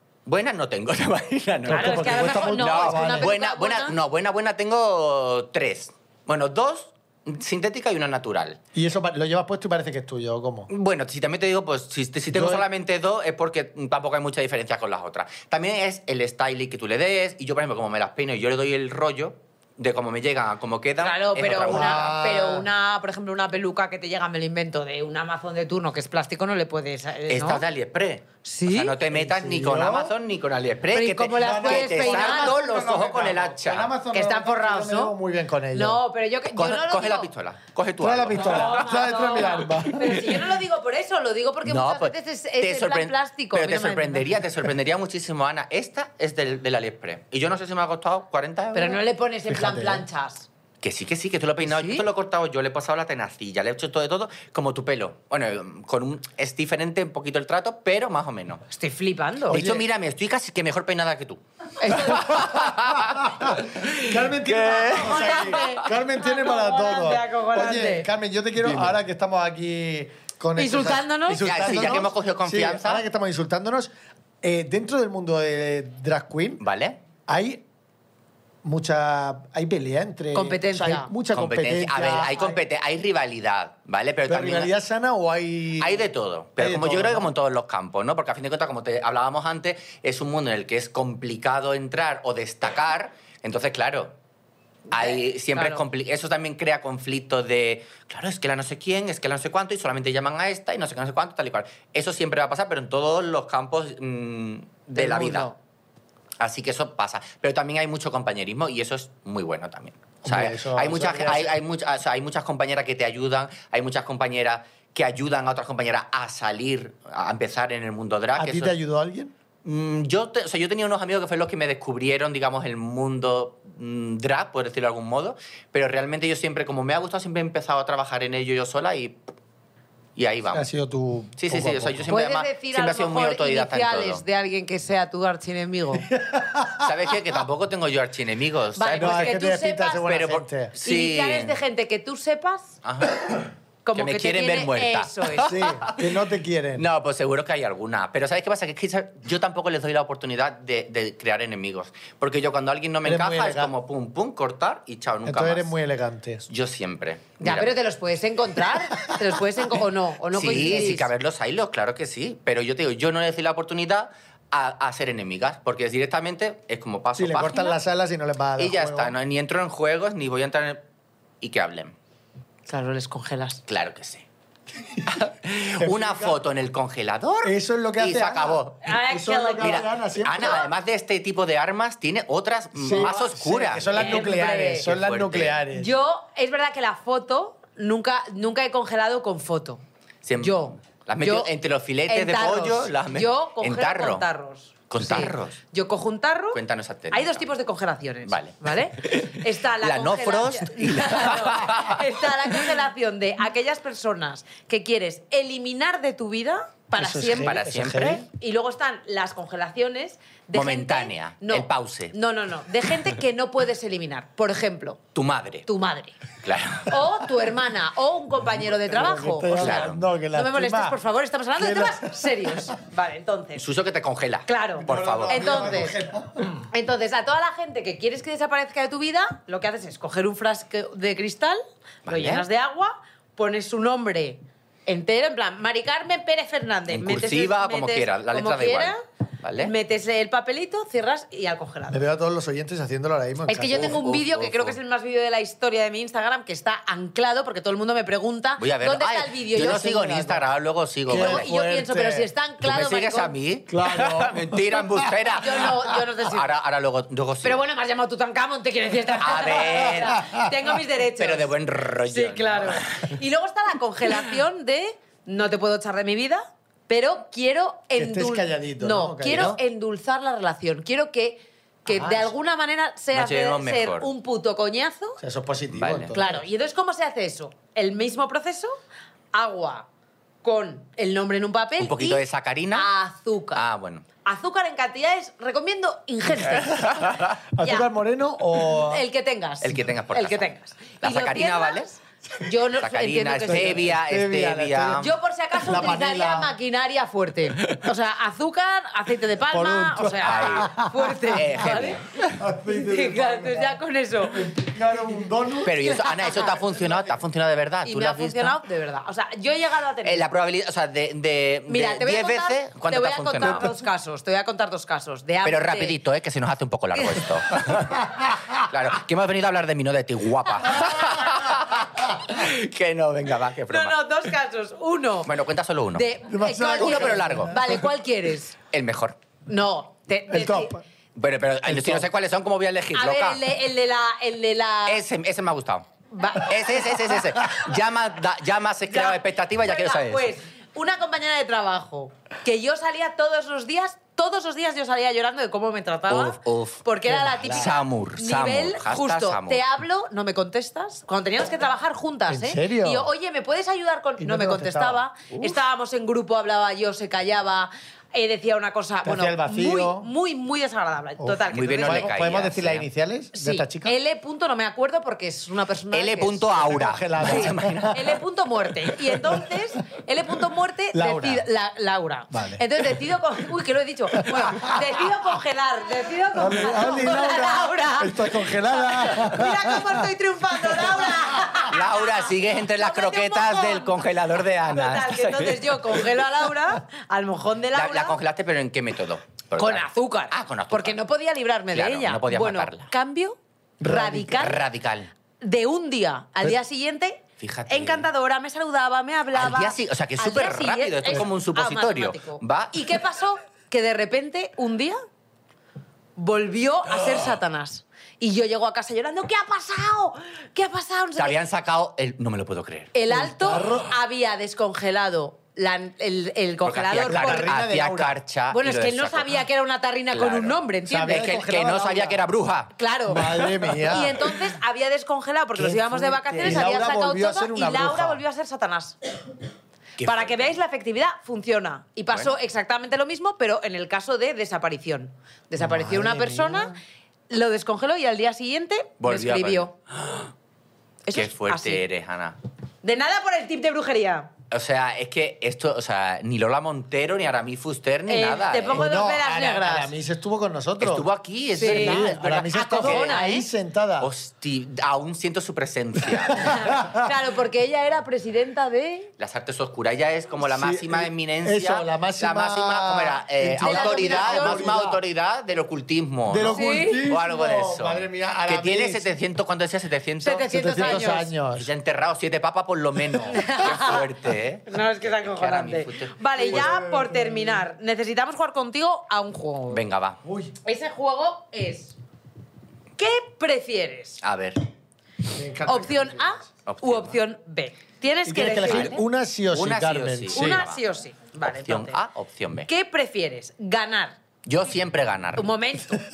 Buena no tengo, te imaginas, no. Claro, Porque es que a lo cuesta mejor mucho. no. Ah, es que una vale. peluca buena, buena, no, buena, buena tengo tres. Bueno, dos sintética y una natural. Y eso pa- lo llevas puesto y parece que es tuyo, ¿o cómo? Bueno, si también te digo, pues si, si tengo Yo- solamente dos es porque tampoco hay mucha diferencia con las otras. También es el styling que tú le des y yo, por ejemplo, como me las peino y yo le doy el rollo de cómo me llegan a cómo quedan. Claro, es pero otra cosa. una, Ah. pero una, por ejemplo, una peluca que te llega, me lo invento, de un Amazon de turno que es plástico, no le puedes. eh, ¿no? Estas de AliExpress. ¿Sí? O sea, no te metas ni con serio? Amazon ni con AliExpress. Pero ¿y que cómo te, las que puedes te peinar? salgo los No, no, ojos con no, el no. hacha. En Amazon Que no, están yo forrados, me llevo ¿no? muy bien con ellos. No, pero yo, que- yo Coge, no lo coge digo- la pistola. Coge tú. Trae la pistola. Trae trae mi arma. pues, Pero si yo no lo digo por eso, lo digo porque muchas veces es, es el plan plástico. pues, Pero a mí te no me- sorprendería, te sorprendería muchísimo, Ana. Esta es del, del AliExpress. Y yo no sé si me ha costado 40 euros. Pero no le pones en plan Fíjate, ¿eh? planchas. Que sí, que sí, que tú lo he peinado, ¿Sí? yo te lo he cortado yo, le he pasado la tenacilla, le he hecho todo de todo, como tu pelo. Bueno, con un, es diferente un poquito el trato, pero más o menos. Estoy flipando. De hecho, mírame, estoy casi que mejor peinada que tú. Carmen tiene para todos aquí. Carmen tiene para todo. Acojonante, acojonante. Oye, Carmen, yo te quiero, ahora que estamos aquí con estos- Insultándonos. Ya, sí, ya que hemos cogido confianza. Sí, ahora que estamos insultándonos, eh, dentro del mundo de drag queen ¿Vale? hay mucha hay pelea entre Competencia. o sea, hay mucha competencia. A ver, hay, competen- hay rivalidad, ¿vale? Pero, ¿Pero también rivalidad sana o hay hay de todo. Pero hay de como todo, yo creo que ¿no? como en todos los campos, ¿no? Porque a fin de cuentas, como te hablábamos antes, es un mundo en el que es complicado entrar o destacar. Entonces, claro. Eh, Hay, siempre es claro. compli- eso también crea conflictos de claro es que la no sé quién es que la no sé cuánto y solamente llaman a esta y no sé qué no sé cuánto tal y cual eso siempre va a pasar pero en todos los campos mm, de Del la mundo. vida Así que eso pasa. Pero también hay mucho compañerismo y eso es muy bueno también. O sea, Hombre, eso- hay, eso muchas, debería hay, ser. hay mucha- o sea, hay muchas compañeras que te ayudan, hay muchas compañeras que ayudan a otras compañeras a salir, a empezar en el mundo drag. a Ah, que ti eso te es- ayudó alguien Mm, yo, te- o sea, yo tenía unos amigos que fueron los que me descubrieron, digamos, el mundo mm, drag, por decirlo de algún modo, pero realmente yo siempre, como me ha gustado, siempre he empezado a trabajar en ello yo sola y, y ahí ha vamos. sido tu Sí, sí, poco sí, a o poco. sea, yo siempre, ¿Puedes además, decir siempre a he sido lo muy mejor autodidacta en todo. iniciales de alguien que sea tu archienemigo? ¿Sabes qué? Que tampoco tengo yo archienemigos, Vale, ¿sabes? no, pues es que que tú tienes pinta de sepas- ser buena pero por- gente. Sí. Iniciales de gente que tú sepas Ajá. como Que me te quieren tiene- ver muerta. Eso es. Sí, que no te quieren. No, pues seguro que hay alguna. Pero ¿sabes qué pasa? Que es que esa- yo tampoco les doy la oportunidad de, de crear enemigos. Porque yo cuando alguien no me Eres muy encaja es elegante. como pum, pum, cortar y chao, nunca Entonces más. eres muy elegante. Yo siempre. Ya, Mira. pero te los puedes encontrar. Te los puedes enco- o no, o no sí, coincidís. sí que haber los hilos, claro que sí. Pero yo te digo, yo no les doy la oportunidad a, a ser enemigas. Porque es directamente es como paso Si le página cortan las alas y no les va a dar y ya juego. está. ¿no? Ni entro en juegos, ni voy a entrar en... Y que hablen. Claro, les congelas. Claro que sí. Una foto en el congelador Eso es lo que hace y se Ana. acabó. Ay, Eso es lo que qué hace Ana siempre. Ana, además de este tipo de armas, tiene otras Sí, más sí, oscuras. que son las Hombre. nucleares, son Qué las fuerte. nucleares. Yo, es verdad que la foto nunca, nunca he congelado con foto. Siempre- Yo. Las meto Yo- entre los filetes en de tarros. pollo, las meto Yo congelo en tarro. con tarros. Con tarros. Yo cojo un tarro. Cuéntanos esa técnica. Hay dos tipos de congelaciones. Vale. ¿Vale? Está la, La no congelación- frost y la- Claro. Está la congelación de aquellas personas que quieres eliminar de tu vida para Eso es siempre. Para Eso es siempre. heavy. Y luego están las congelaciones de Momentánea, gente- el pause. No, no, no. De gente que no puedes eliminar. Por ejemplo, Tu madre. tu madre. Claro. O tu hermana, o un compañero de trabajo. Pero que te O sea, hagan- no, no me que lástima. molestes, por favor, estamos hablando de Que temas la- serios. Vale, entonces. Suso que te congela. Claro. Por No, no, no, favor. a mí no me Entonces, entonces, a toda la gente que quieres que desaparezca de tu vida, lo que haces es coger un frasco de cristal, Vale. lo llenas de agua, pones su nombre entero, en plan, Mari Carmen Pérez Fernández. En metes el- cursiva o como quieras, la como letra da igual, quiera, ¿vale? Metes el papelito, cierras y al congelador. Me veo a todos los oyentes haciéndolo ahora mismo. en Es que yo casa. tengo un Uf, vídeo uf, que uf, creo que uf. es el más vídeo de la historia de mi Instagram que está anclado porque todo el mundo me pregunta Voy a ver. dónde Ay, está el vídeo. Yo, no sí, sigo en mira, Instagram, luego sigo. Qué Y Vale. yo- y yo fuerte. pienso, pero si está ¿Tú me anclado, sigues maricón. a mí? Claro. Mentira, embustera. Yo no- yo no te sigo. Ahora, ahora luego, luego sí. Pero bueno, me has llamado Tutankamón, te quiero decir. A ver. Tengo mis derechos. Pero de buen rollo. Sí, ¿no? claro. Y luego está la congelación de no te puedo echar de mi vida, pero quiero Que estés endul- calladito, No, ¿no? quiero Calladito. endulzar la relación. Quiero que, que Ah, de es- alguna manera seas Nos de llevemos ser mejor. un puto coñazo O sea, eso es positivo. Vale. entonces. Claro, y entonces, ¿cómo se hace eso? El mismo proceso, agua con el nombre en un papel. Un poquito y de sacarina. Azúcar. Ah, bueno. Azúcar en cantidades, recomiendo ingestas. ¿Azúcar Ya. moreno o...? el que tengas. El que tengas por El que casa. tengas. La Y lo sacarina, cierras ¿vale? Yo no Sacarina, entiendo que sí. stevia, Stevia, la stevia. Yo por si acaso La utilizaría panela. maquinaria fuerte. O sea, azúcar, aceite de palma, Por un o sea, Ahí. fuerte, Eh, ¿vale? Aceite de Sí, claro, palma. entonces ya con eso. Claro, un donut. Pero y eso, Ana, eso te ha funcionado, te ha funcionado de verdad. Y ¿Tú me lo ha has visto? funcionado de verdad. O sea, yo he llegado a tener Eh, la probabilidad, o sea, de, de, Mira, de te voy a 10 contar, veces, te ¿cuánto te, voy ha a contar funcionado? dos casos. Te voy a contar dos casos. De Pero hambre. rapidito, ¿eh? que se nos hace un poco largo esto. claro, que hemos venido a hablar de mí, no de ti, guapa. que no, venga, va, que No, broma. no, dos casos. Uno. Bueno, cuenta solo uno. de, Demasiado ¿cuál uno, quieres? pero largo. Vale, ¿cuál quieres? El mejor. No. te- te- El top. Bueno, pero El si no top. sé cuáles son, ¿cómo voy a elegir, A ver, loca? el de, el de la... El de la... Ese, ese me ha gustado. Va- Ese, ese, ese, ese. ese. Ya me has da- ya me has creado expectativas, ya quiero Venga, saber. Pues, una compañera de trabajo que yo salía todos los días, todos los días yo salía llorando de cómo me trataba. Uf, uf. porque Qué era la mala. típica. Samur, nivel Samur, hashtag justo. Samur. Te hablo, no me contestas. Cuando teníamos que trabajar juntas, ¿En ¿eh? serio? Y yo, oye, ¿me puedes ayudar con.? Y No, no me te contestaba. contestaba. Uf. Estábamos en grupo, hablaba yo, se callaba. eh, decía una cosa, Te bueno, hacía el vacío. muy, muy, muy desagradable. Uf, Total. que muy bien, entonces- ¿Podemos, no le caías, podemos decir las ¿eh? iniciales de Sí, esta chica? L. punto, no me acuerdo porque es una persona. L. que es- punto Aura. Congelada. ¿Te imaginas? L. punto muerte. Y entonces, L. punto muerte, Laura. decido- la- Laura. Vale. Entonces decido. con- Uy, que lo he dicho. Bueno, decido congelar. Decido Ale, congelar. Ale, Hola, Laura. Está congelada. Mira cómo estoy triunfando, Laura. Laura, sigues entre las Cómete un croquetas mojón. del congelador de Ana. Total, que entonces yo congelo a Laura, al mojón de La, Laura. la congelaste, pero ¿en qué método? Porque- Con azúcar. Ah, con azúcar. Porque no podía librarme de Claro, ella. no podías bueno, matarla. cambio radical, Radical. de un día al día siguiente. Fíjate. Encantadora, me saludaba, me hablaba. Al día si- o sea, que es Al súper día siguiente- rápido, esto es como un supositorio. automático. Va. ¿Y qué pasó? Que de repente, un día, volvió a ser Satanás. Y yo llego a casa llorando, ¿qué ha pasado? ¿Qué ha pasado? No sé Te qué. habían sacado el... No me lo puedo creer. El alto había descongelado la- el, el Porque hacía, congelador. car- por- Ah. reina de hacía Laura. carcha. Bueno, y es lo que no sacó. sabía que era una tarrina con Claro. un nombre, Es ¿entiendes? que, que Congelaba no Laura. sabía que era bruja. Claro. Madre mía. Y entonces había descongelado porque Qué nos íbamos de fuerte. vacaciones, Y había Laura sacado volvió a ser todo y una Laura bruja. volvió a ser Satanás. Qué Para fuerte. que veáis la efectividad funciona. Y pasó Bueno. exactamente lo mismo, pero en el caso de desaparición. Desapareció Madre una persona, lo descongeló y al día siguiente Volvió a me escribió. Eso Qué es fuerte así. eres, Ana. De nada por el tip de brujería. O sea, es que esto, o sea, ni Lola Montero, ni Aramis Fuster, ni Eh, nada. te ¿eh? pongo- dos velas negras. Aramis estuvo con nosotros. Estuvo aquí, es Sí. verdad. es verdad. Aramis A estaba Cogona, ahí ¿eh? sentada. Oh, Hosti, aún siento su presencia. claro, porque ella era presidenta de... Las artes oscuras ya es como la Sí, máxima eh, eminencia. eso, la máxima- ¿cómo era? Eh, De la autoridad, la dominación. máxima autoridad del ocultismo. Del ¿no? Sí. ocultismo. O algo de eso. Madre mía, que Aramis. tiene 700, ¿cuánto decía? 700. 700 700 años. Y años. se ha enterrado siete papas por lo menos. Qué fuerte, ¿eh? No, es que es acojonante. acojonante. Vale, Pues eh, ya por terminar, necesitamos jugar contigo a un juego. Venga, va. Uy, Ese juego es... ¿Qué prefieres? A ver. me encanta. Opción A Ah, Opción u A. opción B. Y Tienes que tienes que elegir elegir una sí o sí, Una sí o Carmen. sí. una va. sí o sí. Vale, opción entonces, A, opción B. ¿Qué prefieres? ¿Ganar? Yo siempre ganar. Un momento.